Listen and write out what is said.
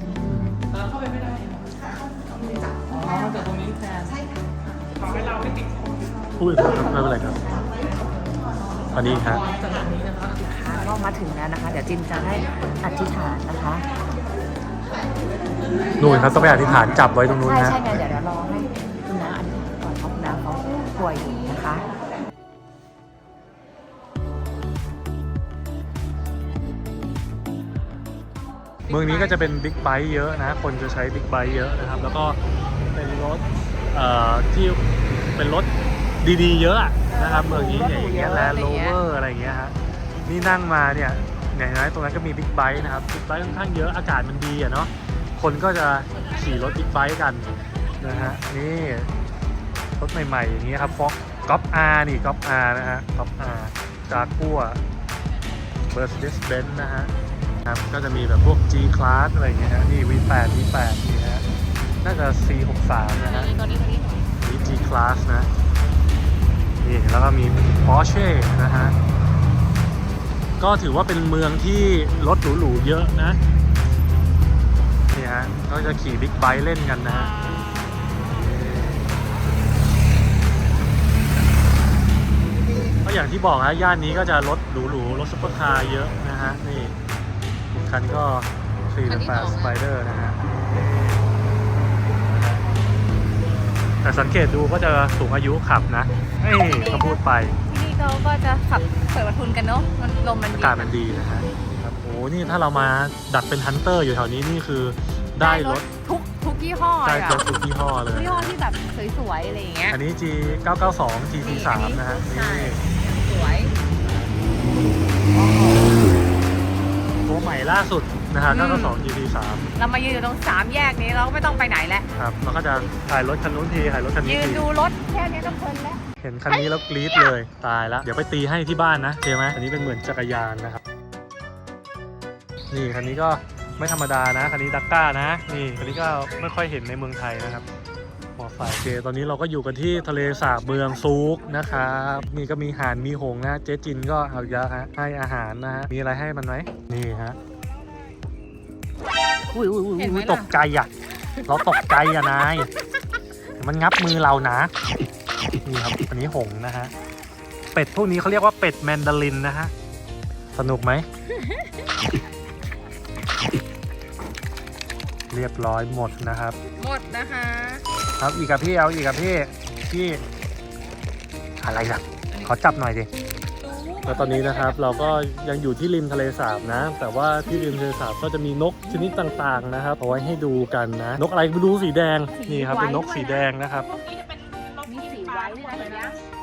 แต่เข้าไปไม่ได้เอามือจับอ๋อแต่ตรงนี้แทนใช่ค่ะขอให้เราไม่ติดโควิดอุ้ยครับไม่เป็นไรครับอัน นี้ฮะสถานีนะคะค่ะก็มาถึงแล้วนะคะ เดี๋ยวจินจะให้อธิษฐานนะคะนู่นครับต้องไปอธิษฐานจับไว้ตรงนู้นใช่นะ ใช่ไงเดี๋ยวเดี๋ยวรอให้คุณน้าอธิษฐานก่อนเพราะคุณน้าเขาป่วยอยู่นะคะเมืองนี้ก็จะเป็นบิ๊กไบค์เยอะนะ คนจะใช้บิ๊กไบค์เยอะนะครับ แล้วก็เป็นรถเอ่อที่เป็นรถ ดีๆ เยอะอะนะครับเมืองนี้เนี่ยอย่างเงี้ยแลนด์โรเวอร์อะไรอย่างเงี้ยฮะนี่นั่งมาเนี่ยอย่างน้อยตรงนั้นก็มีบิ๊กไบค์นะครับบิ๊กไบค์ค่อนข้างเยอะอากาศมันดีอะเนาะคนก็จะขี่รถบิ๊กไบค์กันนะฮะนี่รถใหม่ๆอย่างเงี้ยครับฟ็อกก๊อปอาร์นี่ก๊อปอาร์นะฮะก๊อปอาร์จากัวเบอร์สเดสเบนนะฮะครับก็จะมีแบบพวก G Class อะไรอย่างเงี้ยฮะนี่ V8 V8 นี่ฮะน่าจะ C63 นะฮะตัวนี้ตัวนี้นี่ G Class นะ นี่แล้วก็มี Porsche นะฮะ ก็ถือว่าเป็นเมืองที่รถหรูๆเยอะนะ นี่ฮะก็จะขี่บิ๊กไบค์เล่นกันนะฮะก็อย่างที่บอกฮะย่านนี้ก็จะรถหรูๆรถซุปเปอร์คาร์เยอะนะฮะ นี่อีกคันก็488 Spider นะฮะ แต่สังเกตดูก็จะสูงอายุขับนะเอ้ยก็พูดไปที่นี่เขาก็จะขับเปิดประทุนกันเนาะมันลมมันอาเย็กาศมันดีนะฮะนี่ครับโอ้นี่ถ้าเรามาดัดเป็นฮันเตอร์อยู่แถวนี้นี่คือได้รถทุกทุกยี่ห้อได้เลยรอะถทุกยี่ห้อเลย ยี่ห้อที่แบบสวยๆอะไรอย่างเงี้ยอันนี้ G 992 G 3นะฮะใช่นี่สวย ตัวใหม่ล่าสุด นะฮะอืม 992 G 3เรามายืนอยู่ตรงสามแยกนี้เราก็ไม่ต้องไปไหนแล้วครับเราก็จะถ่ายรถคันนู้นทีถ่ายรถคันนี้ยืนทีดูรถแค่นี้ก็เพลินแล้ว เห็นคันนี้แล้วกรี๊ดเลยตายแล้วเดี๋ยวไปตีให้ที่บ้านนะเจอไหมอันนี้เป็นเหมือนจักรยานนะครับนี่คันนี้ก็ไม่ธรรมดานะคันนี้ดักก้านะ นี่คันนี้ก็ไม่ค่อยเห็นในเมืองไทยนะครับมอไซค์โอเคตอนนี้เราก็อยู่กันที่ทะเลสาบเมืองซูกนะครับนี่ก็มีห่านมีหงส์นะเจ๊จินก็เอาเยอะฮะให้อาหารนะฮะมีอะไรให้มันไหมนี่ฮะ อุ้ยอุ้ยอุ้ยเห็นไหมอุ้ยล่ะตกใจอะ เราตกใจอะนายมันงับมือเรานะ นี่ครับอันนี้หงส์นะฮะ เป็ดพวกนี้เขาเรียกว่าเป็ดแมนดารินนะฮะ สนุกไหม เรียบร้อยหมดนะครับ หมดนะคะ ครับอีกกับพี่เอาอีกกับพี่พี่อะไรล่ะ ขอจับหน่อยดิ แล้วตอนนี้นะครับเราก็ยังอยู่ที่ริมทะเลสาบนะ แต่ว่าที่ริมทะเลสาบก็จะมีนกชนิดต่างๆนะครับเอาไว้ให้ดูกันนะ นกอะไรไม่รู้สีแดงนี่ครับเป็นนกสีแดงนะครับพวกนี้จะเป็นนกมีที่สีปลาไว้ด้ด้ววยยนะนะ